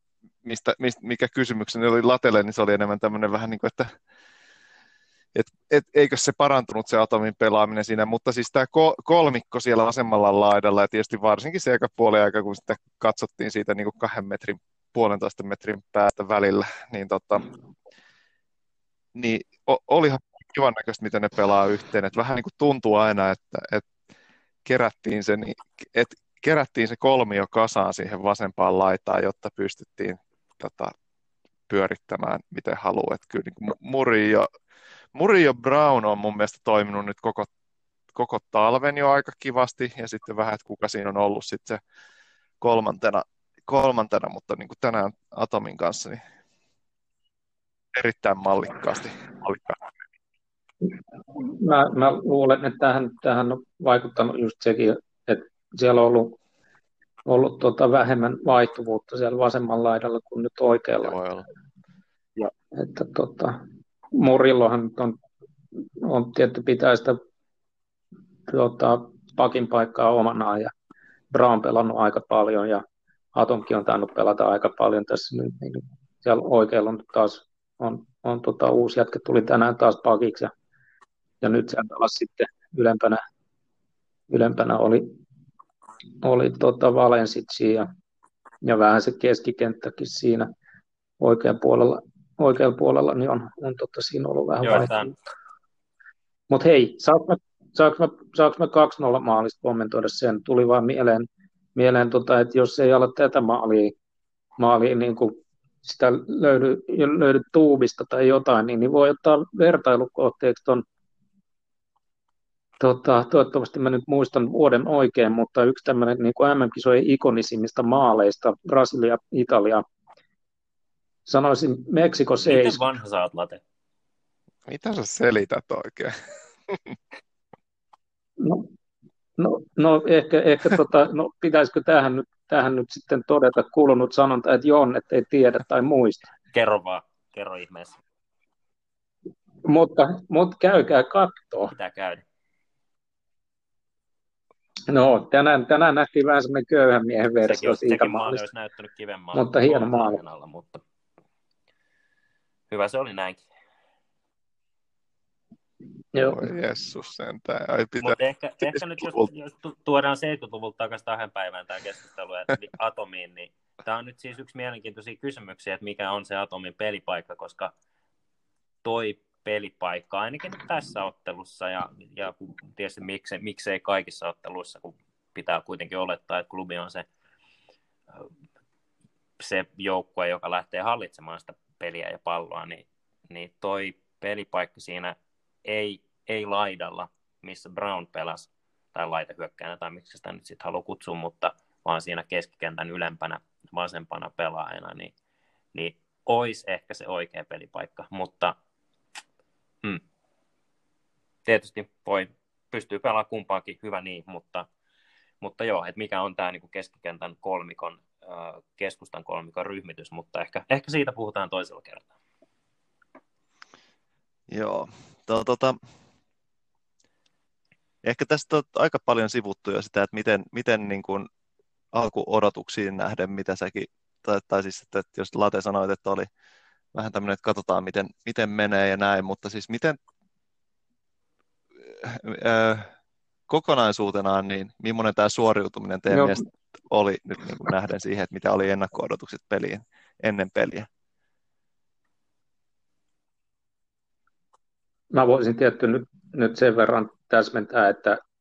mistä, mistä, mikä kysymykseni oli Latelle, niin se oli enemmän tämmöinen vähän niin kuin, että et, et, eikö se parantunut se Atomin pelaaminen siinä, mutta siis tämä kolmikko siellä vasemmalla laidalla ja tietysti varsinkin se puoli aika, kun sitä katsottiin siitä niin kuin kahden metrin, puolentoista metrin päästä välillä, niin, tota, niin olihan kivan näköistä, miten ne pelaa yhteen, että vähän niin kuin tuntuu aina, että, että kerättiin se, niin, että kerättiin se kolmio kasaan siihen vasempaan laitaan, jotta pystyttiin tota, pyörittämään miten haluaa. Että kyllä niin Murillo, Murillo Brown on mun mielestä toiminut nyt koko, koko talven jo aika kivasti, ja sitten vähän, että kuka siinä on ollut sitten se kolmantena, kolmantena mutta niin kuin tänään Atomin kanssa, niin erittäin mallikkaasti. mallikkaasti. Mä, mä luulen, että tähän, tähän on vaikuttanut just sekin, että siellä on ollut ollut tota vähemmän vaihtuvuutta siellä vasemmalla laidalla kuin nyt oikealla. Voi olla. Ja, että tota, Murillohan nyt on, on tietty pitää sitä tota, pakin paikkaa omanaan ja Brown pelannut aika paljon ja Atomkin on tainnut pelata aika paljon tässä nyt. Niin siellä oikealla on taas on, on tota, uusi jätkä tuli tänään taas pakiksi ja, ja nyt siellä taas sitten ylempänä, ylempänä oli oli tota Valensitsi ja, ja vähän se keskikenttäkin siinä oikealla puolella, oikealla puolella niin on, on tota, siinä ollut vähän vaihtoehtoja. Mutta hei, saanko mä, saanko mä 2-0 maalista kommentoida sen? Tuli vaan mieleen, mieleen tota, että jos ei ala tätä maalia, maalia niin kuin sitä löydy, löydy tuubista tai jotain, niin, niin voi ottaa vertailukohteeksi tuon Tota, toivottavasti mä nyt muistan vuoden oikein, mutta yksi tämmöinen niin kuin MM-kisojen ikonisimmista maaleista, Brasilia, Italia, sanoisin Meksiko 7. Miten vanha sä oot, Late? Mitä sä selität oikein? No, no, no ehkä, ehkä tota, no, pitäisikö tähän nyt, tähän nyt sitten todeta kuulunut sanonta, että Jon, että ei tiedä tai muista. Kerro vaan, kerro ihmeessä. Mutta, mutta käykää katsoa. Pitää käydä. No, tänään, tänään nähtiin vähän semmoinen köyhän miehen versio sekin, siitä sekin maali olisi näyttänyt kiven maali. Mutta hieno maali. Alla, mutta hyvä se oli näinkin. Joo. Oi Jessus sentään. Ai pitää, Mutta ehkä, ehkä nyt jos, jos tuodaan 70-luvulta takaisin tähän päivään tämä keskustelu että atomiin, niin tämä on nyt siis yksi mielenkiintoisia kysymyksiä, että mikä on se atomin pelipaikka, koska toi pelipaikka, ainakin tässä ottelussa, ja, ja tietysti miksei, miksei kaikissa otteluissa, kun pitää kuitenkin olettaa, että klubi on se, se joukkue, joka lähtee hallitsemaan sitä peliä ja palloa, niin, niin toi pelipaikka siinä ei, ei laidalla, missä Brown pelasi, tai laitahyökkäänä, tai miksi sitä nyt sitten haluaa kutsua, mutta vaan siinä keskikentän ylempänä vasempana pelaajana, niin, niin olisi ehkä se oikea pelipaikka, mutta. Tietysti voi, pystyy pelaamaan kumpaakin, hyvä niin, mutta, mutta joo, että mikä on tämä niin keskikentän kolmikon, keskustan kolmikon ryhmitys, mutta ehkä, ehkä siitä puhutaan toisella kertaa. Joo, to, tota, ehkä tästä on aika paljon sivuttu jo sitä, että miten, miten niin kuin alkuodotuksiin nähden, mitä säkin, tai, tai siis, että jos Late sanoit, että oli vähän tämmöinen, että katsotaan, miten, miten menee ja näin, mutta siis miten äh, kokonaisuutenaan, niin millainen tämä suoriutuminen teidän no. mielestä oli nyt niin kuin nähden siihen, että mitä oli ennakko-odotukset peliin ennen peliä? Mä voisin tietty nyt, nyt sen verran täsmentää, että